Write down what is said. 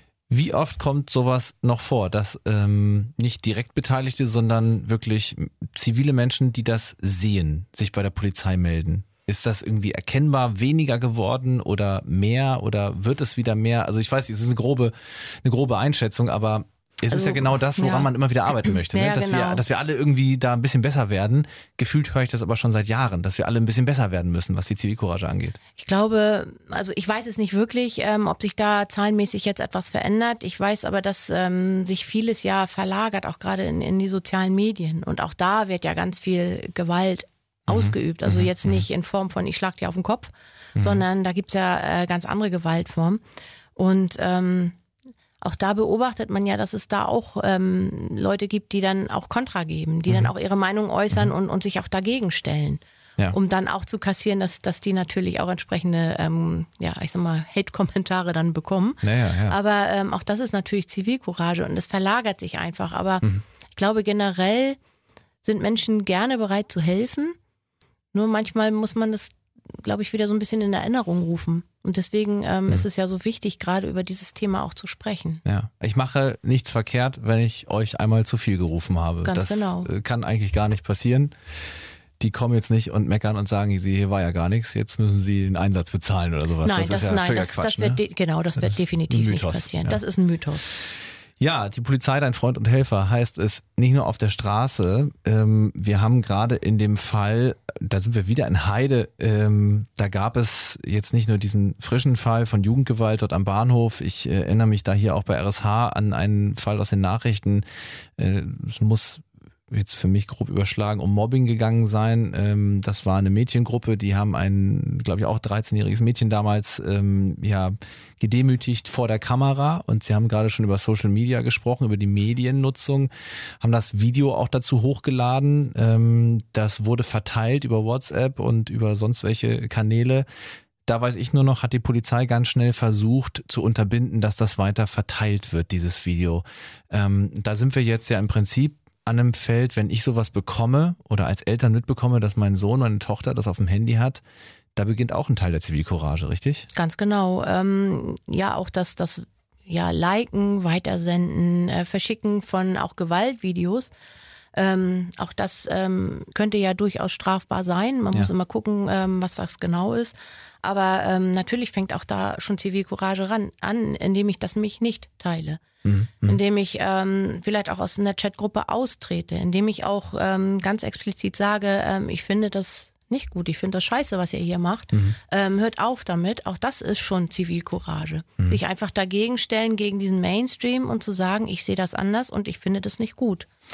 Wie oft kommt sowas noch vor, dass ähm, nicht direkt Beteiligte, sondern wirklich zivile Menschen, die das sehen, sich bei der Polizei melden? Ist das irgendwie erkennbar weniger geworden oder mehr oder wird es wieder mehr? Also ich weiß, es ist eine grobe, eine grobe Einschätzung, aber es ist Also, ja genau das, woran ja. man immer wieder arbeiten möchte. Ne? Ja, dass, wir, genau. dass wir alle irgendwie da ein bisschen besser werden. Gefühlt höre ich das aber schon seit Jahren, dass wir alle ein bisschen besser werden müssen, was die Zivilcourage angeht. Ich glaube, also ich weiß es nicht wirklich, ähm, ob sich da zahlenmäßig jetzt etwas verändert. Ich weiß aber, dass ähm, sich vieles ja verlagert, auch gerade in, in die sozialen Medien. Und auch da wird ja ganz viel Gewalt ausgeübt. Also jetzt nicht in Form von ich schlag dir auf den Kopf, sondern da gibt's ja äh, ganz andere Gewaltformen. Und ähm, auch da beobachtet man ja, dass es da auch ähm, Leute gibt, die dann auch Kontra geben, die dann auch ihre Meinung äußern und, und sich auch dagegen stellen Ja. um dann auch zu kassieren, dass, dass die natürlich auch entsprechende, ähm, ja, ich sag mal, Hate-Kommentare dann bekommen. Naja, ja. Aber ähm, auch das ist natürlich Zivilcourage und es verlagert sich einfach. Aber Mhm. ich glaube, generell sind Menschen gerne bereit zu helfen. Nur manchmal muss man das, glaube ich, wieder so ein bisschen in Erinnerung rufen. Und deswegen ähm, Mhm. ist es ja so wichtig, gerade über dieses Thema auch zu sprechen. Ja, ich mache nichts verkehrt, wenn ich euch einmal zu viel gerufen habe. Ganz das genau. äh, kann eigentlich gar nicht passieren. die kommen jetzt nicht und meckern und sagen, sie hier war ja gar nichts, jetzt müssen sie den Einsatz bezahlen oder sowas. Nein, das, das, ist ja nein, das, Quatsch, das wird ne? genau, das wird definitiv nicht passieren. Ja. Das ist ein Mythos. Ja, die Polizei, dein Freund und Helfer, heißt es nicht nur auf der Straße. Ähm, wir haben gerade in dem Fall, da sind wir wieder in Heide, ähm, da gab es jetzt nicht nur diesen frischen Fall von Jugendgewalt dort am Bahnhof. Ich äh, erinnere mich da hier auch bei RSH an einen Fall aus den Nachrichten. Äh, es muss jetzt für mich grob überschlagen, um Mobbing gegangen sein. Ähm, das war eine Mädchengruppe, die haben ein, glaube ich, auch 13-jähriges Mädchen damals ähm, ja gedemütigt vor der Kamera und sie haben gerade schon über Social Media gesprochen, über die Mediennutzung, haben das Video auch dazu hochgeladen. Ähm, das wurde verteilt über WhatsApp und über sonst welche Kanäle. Da weiß ich nur noch, hat die Polizei ganz schnell versucht zu unterbinden, dass das weiter verteilt wird, dieses Video. Ähm, da sind wir jetzt ja im Prinzip an einem Feld, wenn ich sowas bekomme oder als Eltern mitbekomme, dass mein Sohn oder eine Tochter das auf dem Handy hat, da beginnt auch ein Teil der Zivilcourage, richtig? Ganz genau. Ähm, ja, auch das, das ja, Liken, Weitersenden, äh, Verschicken von auch Gewaltvideos. Ähm, auch das ähm, könnte ja durchaus strafbar sein. Man ja. muss immer gucken, ähm, was das genau ist. Aber ähm, natürlich fängt auch da schon Zivilcourage ran, an, indem ich das mich nicht teile. Mhm. Indem ich ähm, vielleicht auch aus einer Chatgruppe austrete, indem ich auch ähm, ganz explizit sage, ähm, ich finde das nicht gut, ich finde das scheiße, was ihr hier macht. Mhm. Ähm, hört auf damit. Auch das ist schon Zivilcourage. Mhm. Sich einfach dagegen stellen, gegen diesen Mainstream und zu sagen, ich sehe das anders und ich finde das nicht gut.